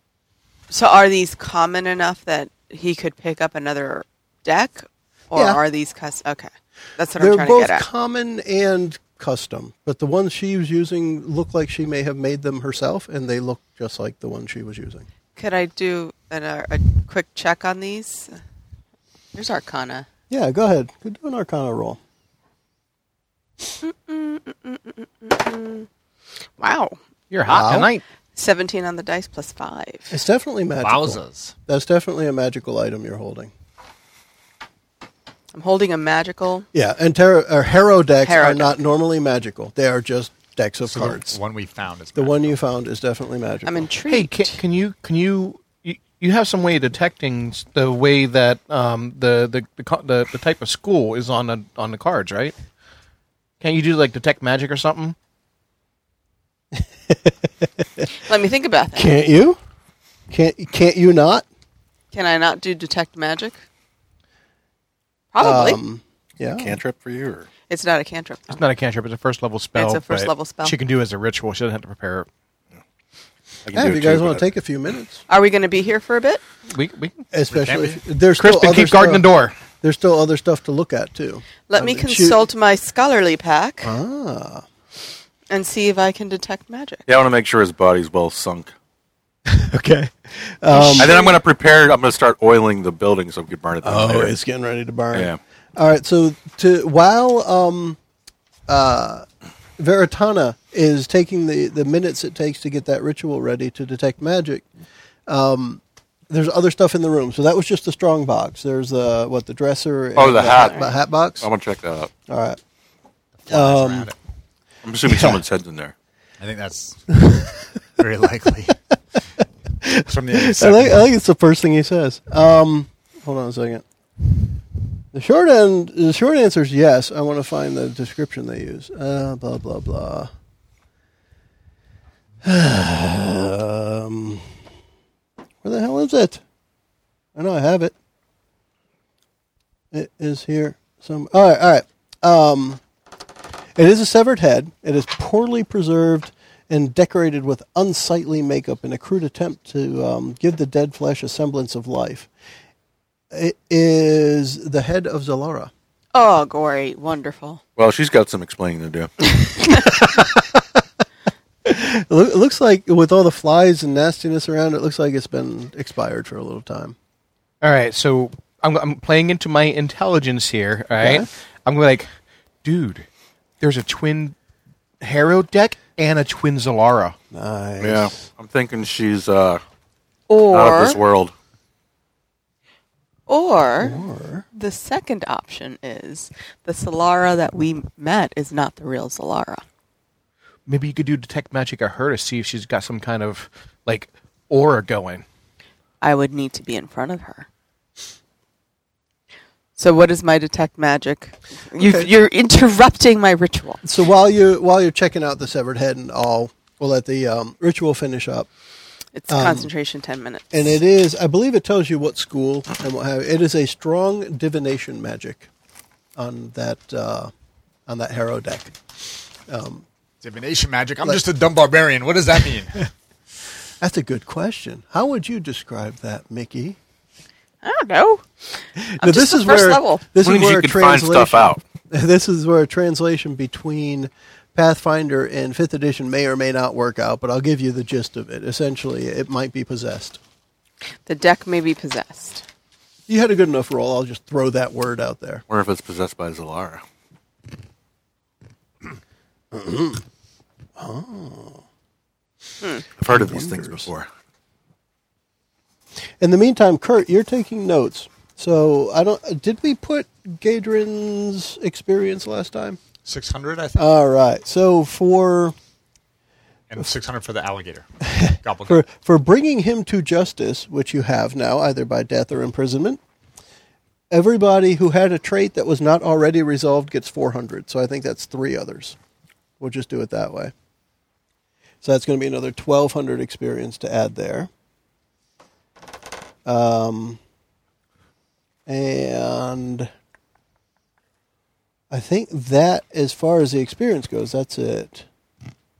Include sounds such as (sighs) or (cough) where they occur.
so are these common enough that he could pick up another deck, or Yeah. are these cus? Okay, that's what I'm They're trying to both get at. common and custom, but the ones she was using look like she may have made them herself, and they look just like the one she was using. Could I do an, a, a quick check on these? Here's Arcana. Yeah, go ahead. Go do an Arcana roll. Wow. you're hot Wow. tonight. 17 on the dice plus 5. It's definitely magical. Wowzas. That's definitely a magical item you're holding. I'm holding a magical. Yeah, and tarot or harrow decks Harrow are deck. not normally magical. They are just decks of So cards. The one we found is The one you found is definitely magical. I'm Hey, intrigued. can, can you can you, you you have some way of detecting s- the way that um the the the, co- the, the type of school is on the on the cards, right? Can't you do like detect magic or something? Let me think about that. can't you? Can't can't you not? Can I not do detect magic? Probably. Yeah. Cantrip for you, or it's not a cantrip. though. Um, It's not a cantrip; it's a first level spell. It's a first but level spell. She can do it as a ritual. She doesn't have to prepare it. I can Yeah, do if it you guys too, want but to take a few minutes, Are we going to be here for a bit? We we especially if, there's still Crispin other keep guarding stuff- the door. There's still other stuff to look at too. Let Uh, me she- (laughs) consult my scholarly pack. Ah. And see if I can detect magic. Yeah, I want to make sure his body's well sunk. Okay. Um, and then I'm going to prepare. I'm going to start oiling the building so we can burn it. down Oh, later. it's getting ready to burn. Yeah. All right. So to while um, uh, Veritana is taking the the minutes it takes to get that ritual ready to detect magic, um, there's other stuff in the room. So that was just the strong box. There's the what the dresser. and Oh, the hat. the hat box. I'm going to check that out. All right. found. Um, I'm assuming someone's head's in there. I think (laughs) that's very likely. It's from the other I side. think, I think it's the first thing he says. Um, hold on a second. The short end. The short answer is yes. I want to find the description they use. Uh, blah blah blah. (sighs) um, where the hell is it? I know I have it. It is here. Some. All right. All right. Um, it is a severed head. It is poorly preserved and decorated with unsightly makeup in a crude attempt to um, give the dead flesh a semblance of life. It is the head of Zalara. Oh, gory, wonderful. Well, she's got some explaining to do. It loo- it looks like with all the flies and nastiness around, it looks like it's been expired for a little time. All right, so I'm, I'm playing into my intelligence here. All right, I'm like, dude, there's a twin Harrow deck and a twin Zalara. Nice. yeah, (laughs) I'm thinking she's uh, out of this Or, world. or the second option is the Solara that we met is not the real Solara. Maybe you could do detect magic at her to see if she's got some kind of like aura going. I would need to be in front of her. So what is my detect magic? You, You're interrupting my ritual. So while you while you're checking out the severed head and all, we'll let the um, ritual finish up. It's concentration ten minutes. Um, And it is, I believe, it tells you what school and what have. It is a strong divination magic on that uh, on that harrow deck. Divination magic. I'm just a dumb barbarian. What does that (laughs) mean? That's a good question. How would you describe that, Mickey? I don't know. Now, just the first level. this Means is where you a can find translation. stuff out. (laughs) This is where a translation between Pathfinder and Fifth Edition may or may not work out, but I'll give you the gist of it. Essentially, it might be possessed. The deck may be possessed. You had a good enough roll. I'll just throw that word out there. Or if it's possessed by Zalara. Hmm. I've heard of these things before. In the meantime, Kurt, you're taking notes. So I don't. Did we put Gadrin's experience last time? 600, I think. All right. So for and 600 (laughs) for the alligator. Gobble, for gobble. for bringing him to justice, which you have now, either by death or imprisonment, everybody who had a trait that was not already resolved gets 400. So I think that's three others. We'll just do it that way. So that's going to be another 1,200 experience to add there. Um, and I think that, as far as the experience goes, that's it